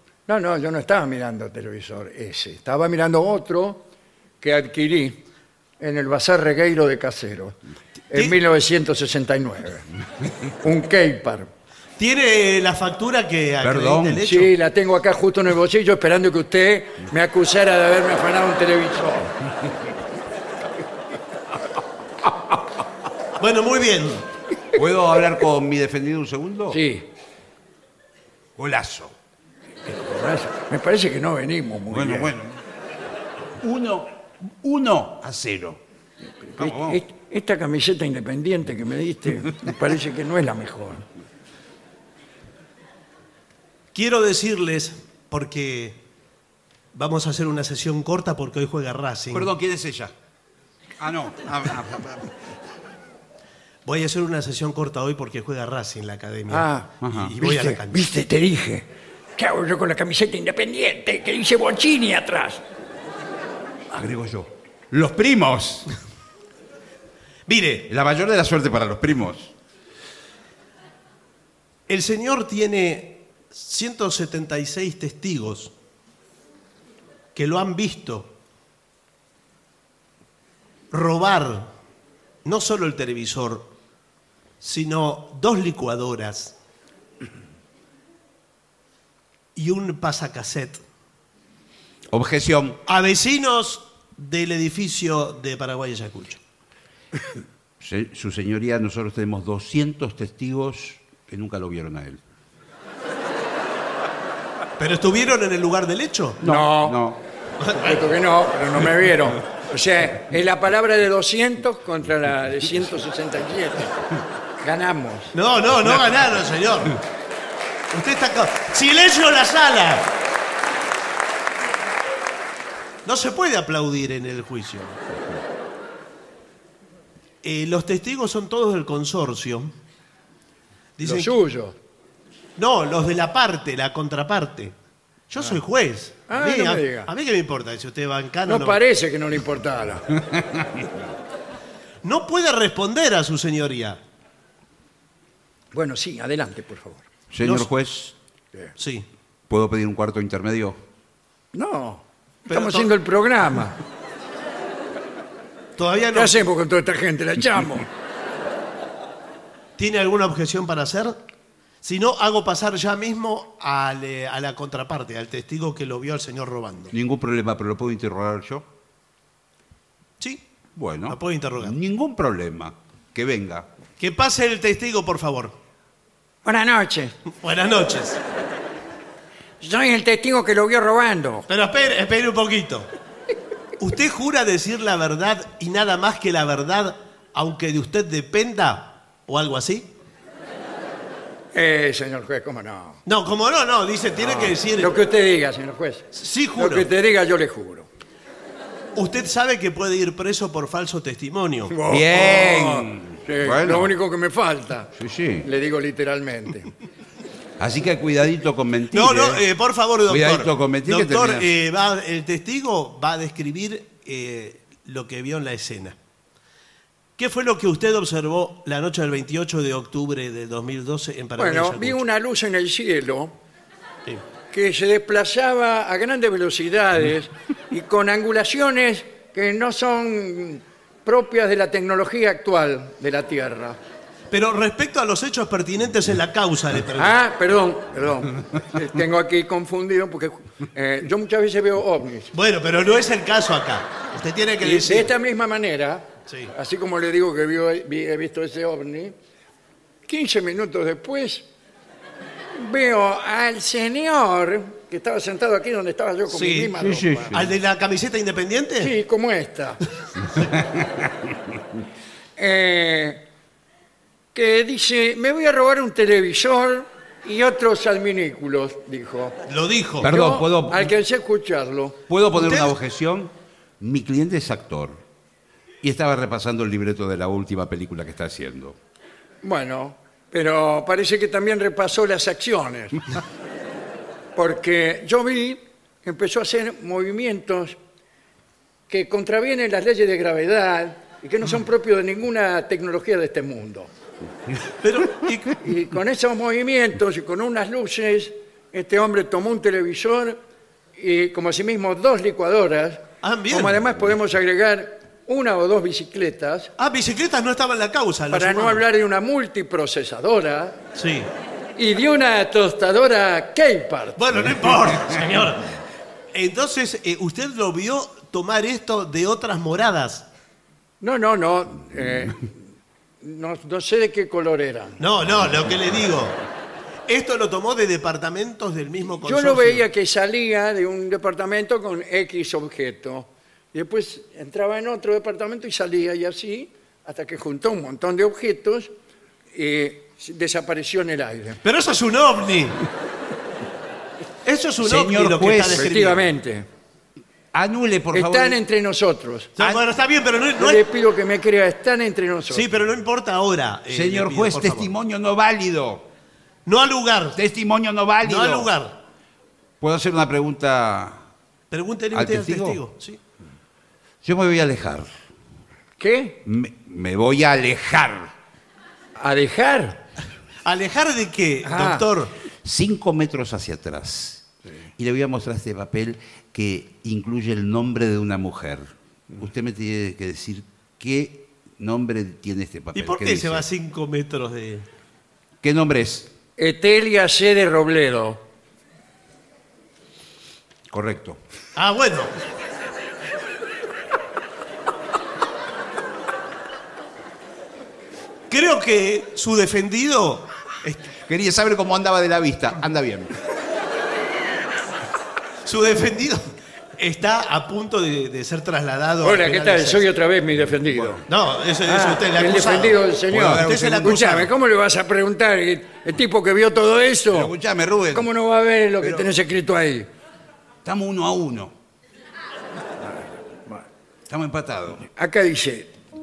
No, no, yo no estaba mirando televisor ese. Estaba mirando otro que adquirí en el Bazar Regueiro de Casero en ¿Sí? 1969. Un Keipar. ¿Tiene la factura que Perdón. acredita el hecho? Sí, la tengo acá justo en el bolsillo esperando que usted me acusara de haberme afanado un televisor. Bueno, muy bien. ¿Puedo hablar con mi defendido un segundo? Sí. Golazo. Me parece que no venimos muy bueno, bien. bueno. Uno, uno a cero. Vamos, vamos. Est- Esta camiseta independiente que me diste me parece que no es la mejor. Quiero decirles, porque vamos a hacer una sesión corta porque hoy juega Racing. Perdón, ¿quién es ella? Ah, no. Ah, ah, ah, Voy a hacer una sesión corta hoy porque juega Racing la academia. Ah, Y- ajá. y, voy a la ¿Viste? cancha. ¿Viste? Te dije. ¿Qué hago yo con la camiseta independiente que dice Bochini atrás? agrego yo. Los primos. Mire, La mayor de la suerte para los primos. el señor tiene 176 testigos que lo han visto robar no solo el televisor, sino dos licuadoras y un pasacassette Objeción. a vecinos del edificio de Paraguay Ayacucho. Se- su señoría, nosotros tenemos 200 testigos que nunca lo vieron a él. ¿Pero estuvieron en el lugar del hecho? No. No. Supuesto que no, pero no me vieron. O sea, es la palabra de 200 contra la de 167. Ganamos. No, no, no ganaron, señor. Usted está... ca- ¡Silencio en la sala! No se puede aplaudir en el juicio. Eh, los testigos son todos del consorcio. Lo Dicen, suyo. no, los de la parte, la contraparte. Yo soy juez. Ah, a, mí, no a- me diga. a mí qué me importa si usted va en cana No o no. parece que no le importara. No puede responder a su señoría. Bueno, sí, adelante, por favor. Señor Los- juez, Sí. ¿puedo pedir un cuarto intermedio? No. Pero Estamos to- haciendo el programa. Todavía ¿Qué no. hacemos con toda esta gente? La echamos. ¿Tiene alguna objeción para hacer? Si no, hago pasar ya mismo al, eh, a la contraparte, al testigo que lo vio al señor robando. Ningún problema, pero lo puedo interrogar yo. ¿Sí? Bueno. La puedo interrogar. Ningún problema. Que venga. Que pase el testigo, por favor. Buenas noches. Buenas noches. Soy el testigo que lo vio robando. Pero espere, espere un poquito. ¿Usted jura decir la verdad y nada más que la verdad, aunque de usted dependa o algo así? Eh, señor juez, ¿cómo no? No, como no, no, dice, tiene que decir. Ah. Lo que usted diga, señor juez. Sí, Lo juro. que te diga, yo le juro. Usted sabe que puede ir preso por falso testimonio. Bien. Sí, Bueno. Lo único que me falta. Sí, sí. Le digo literalmente. Así que cuidadito con mentiras. No, no, eh, por favor, doctor. Cuidadito con mentir que doctor, terminamos. eh, va- el testigo va a describir eh, lo que vio en la escena. ¿Qué fue lo que usted observó la noche del 28 de octubre de 2012 en Paraguay? Bueno, Ayacucho? vi una luz en el cielo Sí. que se desplazaba a grandes velocidades y con angulaciones que no son propias de la tecnología actual de la Tierra. Pero respecto a los hechos pertinentes en la causa, le pregunto. Ah, perdón, perdón. Eh, Tengo aquí confundido porque eh, yo muchas veces veo ovnis. Bueno, pero no es el caso acá. Usted tiene que Y de decir. esta misma manera, Sí. así como le digo que vio- vi- he visto ese ovni, 15 minutos después veo al señor que estaba sentado aquí donde estaba yo con Sí, mi misma sí, sí, ropa. ¿Al de la camiseta independiente? Sí, como esta. Eh, que dice, me voy a robar un televisor y otros adminículos, dijo. Lo dijo. Perdón. Yo ¿puedo- Alcancé a escucharlo. ¿Puedo poner ¿Usted? una objeción? Mi cliente es actor y estaba repasando el libreto de la última película que está haciendo. Bueno, pero parece que también repasó las acciones. Porque yo vi que empezó a hacer movimientos que contravienen las leyes de gravedad y que no son propios de ninguna tecnología de este mundo. Pero, ¿y Y con esos movimientos y con unas luces, este hombre tomó un televisor y como asimismo dos licuadoras, Ah, bien. como además podemos agregar una o dos bicicletas, Ah, bicicletas no estaban en la causa. lo para no sumamos. hablar de una multiprocesadora Sí. y de una tostadora Keipart. Bueno, no importa, señor. Entonces, eh, usted lo vio tomar esto de otras moradas. No, no, no. eh, no, no sé de qué color eran. No, no, lo que le digo. Esto lo tomó de departamentos del mismo Yo consorcio. lo veía que salía de un departamento con X objeto. Y después entraba en otro departamento y salía y así hasta que juntó un montón de objetos y desapareció en el aire. Pero eso es un ovni. Eso es un Señor ovni lo que juez, está describiendo. Efectivamente. Anule, por favor. Están entre nosotros. O sea, bueno, está bien, pero no, no Yo es- Ah, le pido que me crea, están entre nosotros. Sí, pero no importa ahora. eh, le Señor pido, juez, por favor. testimonio no válido. No al lugar. Testimonio no válido. No al lugar. ¿Puedo hacer una pregunta? Pregúntele ¿Al usted al testigo? testigo. sí. Yo me voy a alejar. ¿Qué? Me, me voy a alejar. ¿A dejar? ¿Alejar de qué, Ah. doctor? Cinco metros hacia atrás. Y le voy a mostrar este papel que incluye el nombre de una mujer. Mm. Usted me tiene que decir qué nombre tiene este ¿Y papel. por qué se dice? va a cinco metros de.? ¿Qué nombre es? Etelia C. de Robledo. Correcto. Ah, bueno. Creo que su defendido. Quería saber cómo andaba de la vista. Anda bien. Oh. Su defendido está a punto de, de ser trasladado. Hola, al ¿qué penal tal? de Soy Sexo. otra vez mi defendido. No, eso es Ah, usted, el el acusado. defendido del señor. Usted es el Escúchame, acusado. ¿cómo le vas a preguntar? El el tipo que vio todo eso. Escuchame, Rubén. ¿Cómo no va a ver lo Pero- que tenés escrito ahí? Estamos uno a uno. Estamos empatados. Este Acá dice,